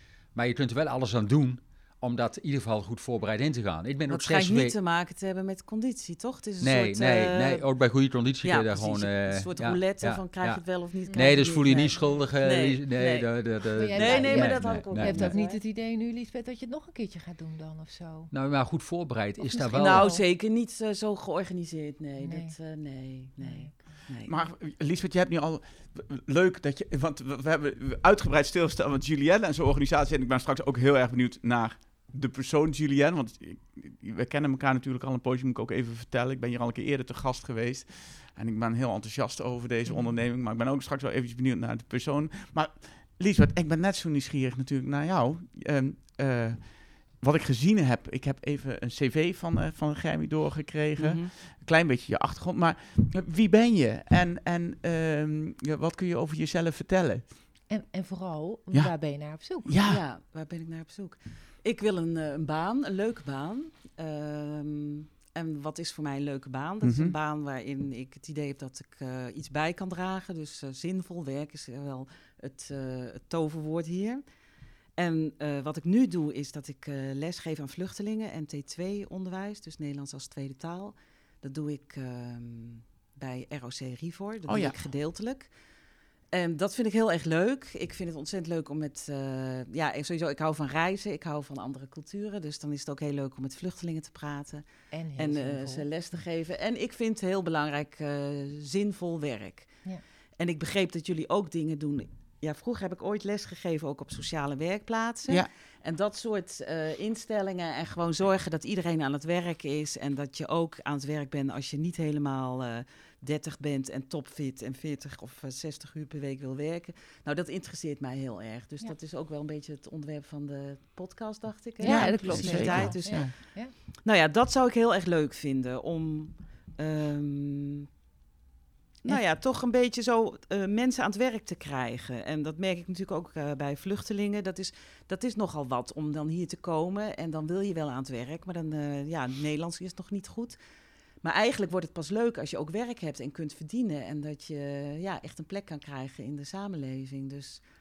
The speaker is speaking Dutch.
Maar je kunt er wel alles aan doen om dat in ieder geval goed voorbereid in te gaan. Ik ben Dat schijnt niet te maken te hebben met conditie, toch? Het is een Nee, soort, nee, eh, nee, ook bij goede conditie ja, kun je daar gewoon... eh, een soort ja, roulette ja, van krijg ja. je het wel of niet. krijg Nee, dus voel je niet. niet schuldig. eh, Nee, nee, nee. de- de- de- Maar jij- Nee, nee, maar dat had ik ook Je hebt nee. ook niet het idee nu, Lisbeth, dat je het nog een keertje gaat doen dan of zo. Nou, maar goed voorbereid Of is daar wel... Nou, zeker niet eh, zo georganiseerd. Nee, Nee. Dat, eh, nee, nee, nee. Maar Liesbeth, je hebt nu al leuk dat je, want we, we hebben uitgebreid stilgestaan met Julienne en zijn organisatie. En ik ben straks ook heel erg benieuwd naar de persoon Julienne. Want ik- we kennen elkaar natuurlijk al een poosje, moet ik ook even vertellen. Ik ben hier al een keer eerder te gast geweest. En ik ben heel enthousiast over deze Mhm. onderneming. Maar ik ben ook straks wel eventjes benieuwd naar de persoon. Maar Liesbeth, ik ben net zo nieuwsgierig natuurlijk naar jou. Ehm, eh, wat ik gezien heb, ik heb even een cv van, eh van Germy doorgekregen Mhm. een klein beetje je achtergrond. Maar eh, wie ben je en, en ehm, ja, wat kun je over jezelf vertellen? En, en vooral, Ja. waar ben je naar op zoek? Ja, Ja, waar ben ik naar op zoek? Ik wil een, eh, een baan, een leuke baan. Ehm, en wat is voor mij een leuke baan? Dat is Mhm. een baan waarin ik het idee heb dat ik eh, iets bij kan dragen. Dus eh, zinvol werk is wel het, het toverwoord hier. En wat ik nu doe, is dat ik les geef aan vluchtelingen en T2-onderwijs, dus Nederlands als tweede taal. Dat doe ik ehm, bij ROC Rivor, dat Oh doe ja. ik gedeeltelijk. En dat vind ik heel erg leuk. Ik vind het ontzettend leuk om met, eh, ja, sowieso, ik hou van reizen, ik hou van andere culturen. Dus dan is het ook heel leuk om met vluchtelingen te praten En, en eh, ze les te geven. En ik vind heel belangrijk, eh, zinvol werk. Ja. En ik begreep dat jullie ook dingen doen. Ja, vroeger heb ik ooit les gegeven, ook op sociale werkplaatsen. Ja. En dat soort eh, instellingen en gewoon zorgen dat iedereen aan het werk is. En dat je ook aan het werk bent als je niet helemaal eh 30 bent en topfit en 40 of eh, 60 uur per week wil werken. Nou, dat interesseert mij heel erg. Dus Ja. dat is ook wel een beetje het onderwerp van de podcast, dacht ik. hè? Ja, dat klopt. Zeker. Dus Ja. nou ja, dat zou ik heel erg leuk vinden. Om, ehm, nou ja, toch een beetje zo eh, mensen aan het werk te krijgen. En dat merk ik natuurlijk ook eh, bij vluchtelingen. Dat is, dat is nogal wat om dan hier te komen. En dan wil je wel aan het werk. Maar dan, eh, ja, Nederlands is nog niet goed. Maar eigenlijk wordt het pas leuk als je ook werk hebt en kunt verdienen. En dat je ja, echt een plek kan krijgen in de samenleving. Dus